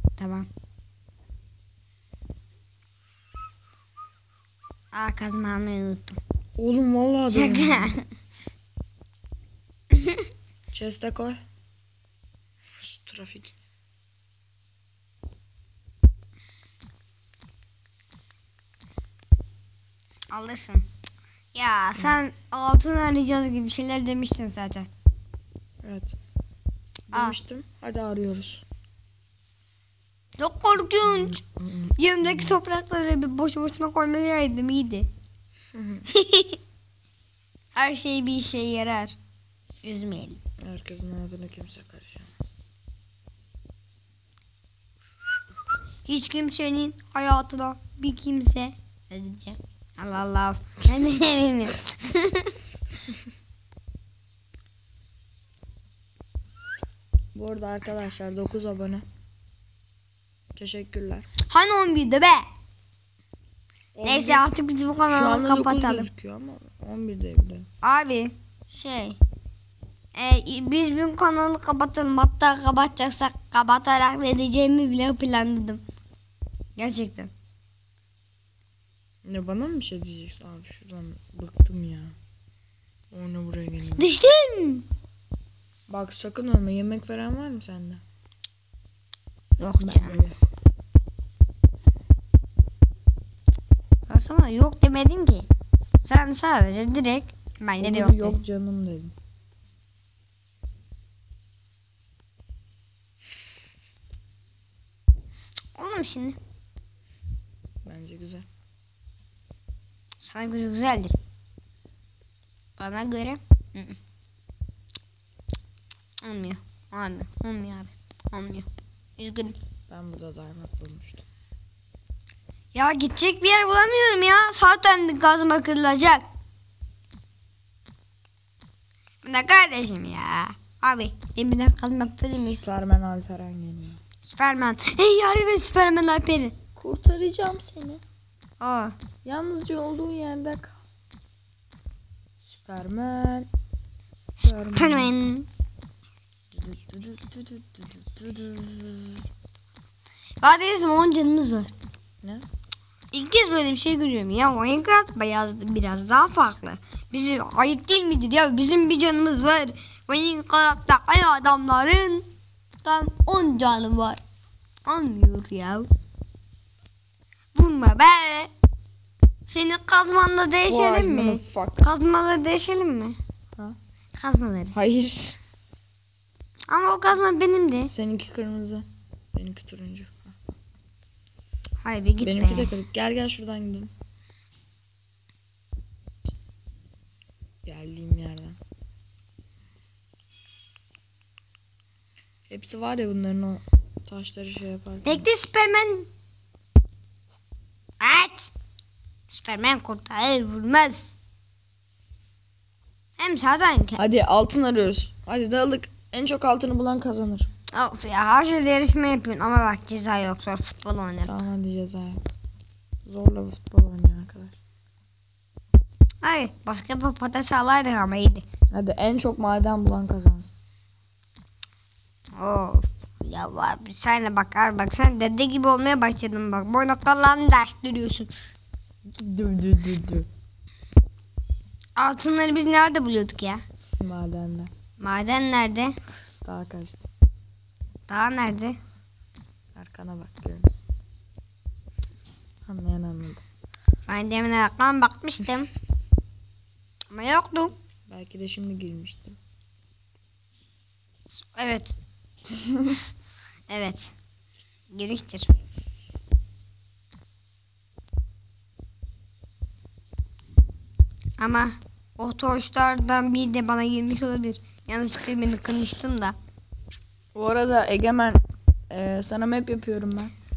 Tamam. Aa kazma almayı unuttum. Oğlum vallahi. Şaka. Chest'e koy. Trafik. Alırsın. Ya sen altın arayacağız gibi şeyler demiştin zaten. Evet. Aa. Demiştim. Hadi arıyoruz. Çok korkunç. Yanımdaki toprakları bir boş boşuna koymayaydım iyiydi. Her şey bir işe yarar. Üzmeyelim. Herkesin ağzına kimse karışamaz. Hiç kimsenin hayatına bir kimse ne diyeceğim? Allah Allah. Ben de şey bilmiyorum. Bu arada arkadaşlar 9 abone. Teşekkürler. hani 11'de be? Neyse 11 artık biz bu Şu kanalı anda 9 kapatalım. gözüküyor ama 11 de bile. Abi şey e, biz bu kanalı kapatalım hatta kapatacaksak kapatarak ne diyeceğimi bile planladım. Gerçekten. Ne bana mı bir şey diyeceksin abi şuradan bıktım ya. Oyna buraya geliyor. Düştün. Bak sakın ölme yemek veren var mı sende? Yok canım. Ben sana yok demedim ki. Sen sadece direkt bende de Onur yok. yok canım dedim. Oğlum şimdi. Bence güzel. Sana göre güzeldir. Bana göre olmuyor. Olmuyor. Olmuyor abi. Olmuyor. Üzgünüm. Ben burada diamond bulmuştum. Ya gidecek bir yer bulamıyorum ya. Zaten gazıma kırılacak. Ne kardeşim ya. Abi deminden kalmak böyle miyiz? Superman Alperen geliyor. Süpermen. Hey yardım et Süpermen Alper'in. Kurtaracağım seni. Aa. Yalnızca olduğun yerde kal. Superman. Superman. Süpermen. Kardeşim 10 canımız var. Ne? İlk kez böyle bir şey görüyorum ya. Minecraft biraz, biraz daha farklı. Bizi ayıp değil midir ya? Bizim bir canımız var. Minecraft'ta ay adamların tam 10 canı var. Olmuyor ya. Vurma be. Senin kazmanla değişelim mi? Kazmaları değişelim mi? Ha? Kazmaları. Hayır. Ama o kazma benimdi. Seninki kırmızı. Benimki turuncu. Hayır bir git Benimki be. de kırık. Gel gel şuradan gidelim. Geldiğim yerden. Hepsi var ya bunların o taşları şey yaparken. Bekle Süpermen. Evet. Süpermen kurtarır vurmaz. Hem zaten ki. Hadi altın arıyoruz. Hadi dağılık. En çok altını bulan kazanır. Of ya her şeyde yarışma yapıyorsun ama bak ceza yok sonra futbol oynarım. Tamam hadi cezaya. Zorla bu futbol oynuyor arkadaş. Hayır bir patates alaydık ama iyiydi. Hadi en çok maden bulan kazansın. Of ya var sen de bak abi bak sen dede gibi olmaya başladın bak. Boynaklarla ders duruyorsun. Dur dur dur dur. Altınları biz nerede buluyorduk ya? Madende. Maden nerede? Daha kaçtı. Daha nerede? Arkana bak görürsün. Anlayan anladı. Ben demin arkamdan bakmıştım. Ama yoktu. Belki de şimdi girmiştim. Evet. evet. Giriştir. Ama o torçlardan bir de bana girmiş olabilir. Yanlışlıkla beni kırmıştım da. Bu arada Egemen e, sana map yapıyorum ben.